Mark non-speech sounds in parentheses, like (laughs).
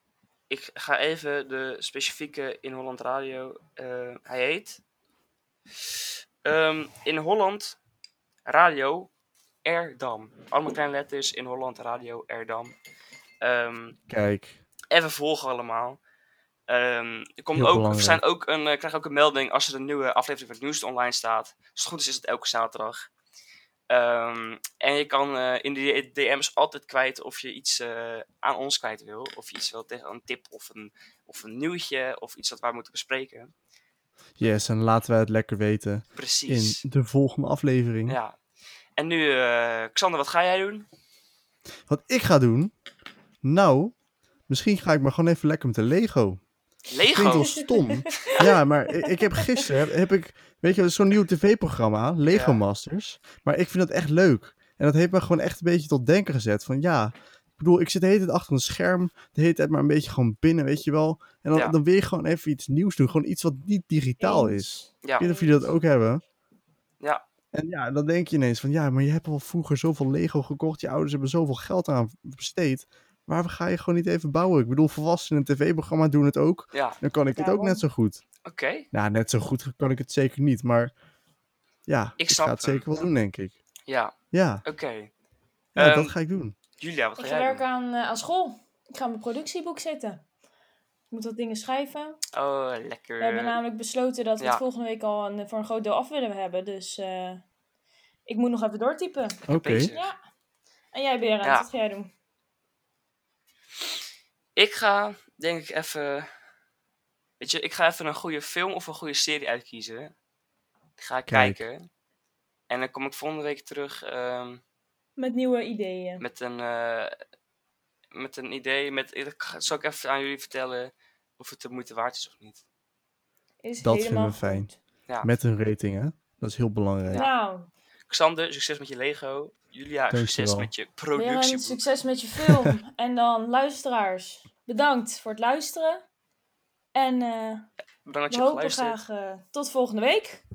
ik ga even de specifieke in Holland Radio. eh, hij heet. ehm, in Holland Radio Erdam. Allemaal kleine letters in Holland Radio Erdam. Ehm, Kijk, even volgen allemaal. Ehm er komt Heel ook, we belangrijk. zijn ook een, eh, krijgen ook een melding als er een nieuwe aflevering van het nieuws online staat. Als het goed is, is het elke zaterdag. Ehm, en je kan eh, in de DM's altijd kwijt of je iets eh, aan ons kwijt wil. Of je iets wil tegen een tip of een, of een nieuwtje of iets wat wij moeten bespreken. yes, en laten wij het lekker weten in Precies. de volgende aflevering. Ja. En nu, eh, Xander, wat ga jij doen? Wat ik ga doen, nou, misschien ga ik maar gewoon even lekker met de Lego. Klinkt Lego? (laughs) wel stom. ja, maar i- ik heb gisteren, heb, heb ik, weet je, wel, zo'n nieuw tv-programma, Lego Ja. Masters. Maar ik vind dat echt leuk. En dat heeft me gewoon echt een beetje tot denken gezet. Van ja, ik bedoel, ik zit de hele tijd achter een scherm, de hele tijd maar een beetje gewoon binnen, weet je wel. En dan, Ja. dan wil je gewoon even iets nieuws doen, gewoon iets wat niet digitaal Eens. is. Ja, Ik weet niet of jullie dat ook hebben. Ja. En ja, dan denk je ineens van ja, maar je hebt al vroeger zoveel Lego gekocht. Je ouders hebben zoveel geld aan besteed. Waarom ga je gewoon niet even bouwen? Ik bedoel, volwassenen een tv-programma doen het ook. ja. Dan kan ik het ook Daarom. net zo goed. oké. Nou, net zo goed kan ik het zeker niet. Maar ja, ik, snap ga het hem. zeker wel doen, denk ik. Ja, Ja, oké. ja, Ehm, dat ga ik doen. Julia, wat Ik ga ga jij doen? werken aan, eh, aan school. Ik ga mijn productieboek zetten. Ik moet wat dingen schrijven. Oh, lekker. We hebben namelijk besloten dat we ja. het volgende week al een, voor een groot deel af willen hebben. Dus eh, ik moet nog even doortypen. Oké. bezig. Ja. En jij, Berend, Ja. wat ga jij doen? Ik ga, denk ik, even... Weet je, ik ga even een goede film of een goede serie uitkiezen. Die ga ik Kijk. kijken. En dan kom ik volgende week terug ehm, Met nieuwe ideeën. met, een, eh, met een idee. Met, ik ga- zal ik even aan jullie vertellen of het de moeite waard is of niet. Is Dat helemaal vinden we fijn. goed. Met een rating, hè? Dat is heel belangrijk. Nou, Xander, succes met je Lego. Julia, Dankjewel. succes met je Beren, productie. succes met je (laughs) film. en dan luisteraars, bedankt voor het luisteren. En eh, Bedankt dat we je hebt hopen geluisterd. graag eh, tot volgende week.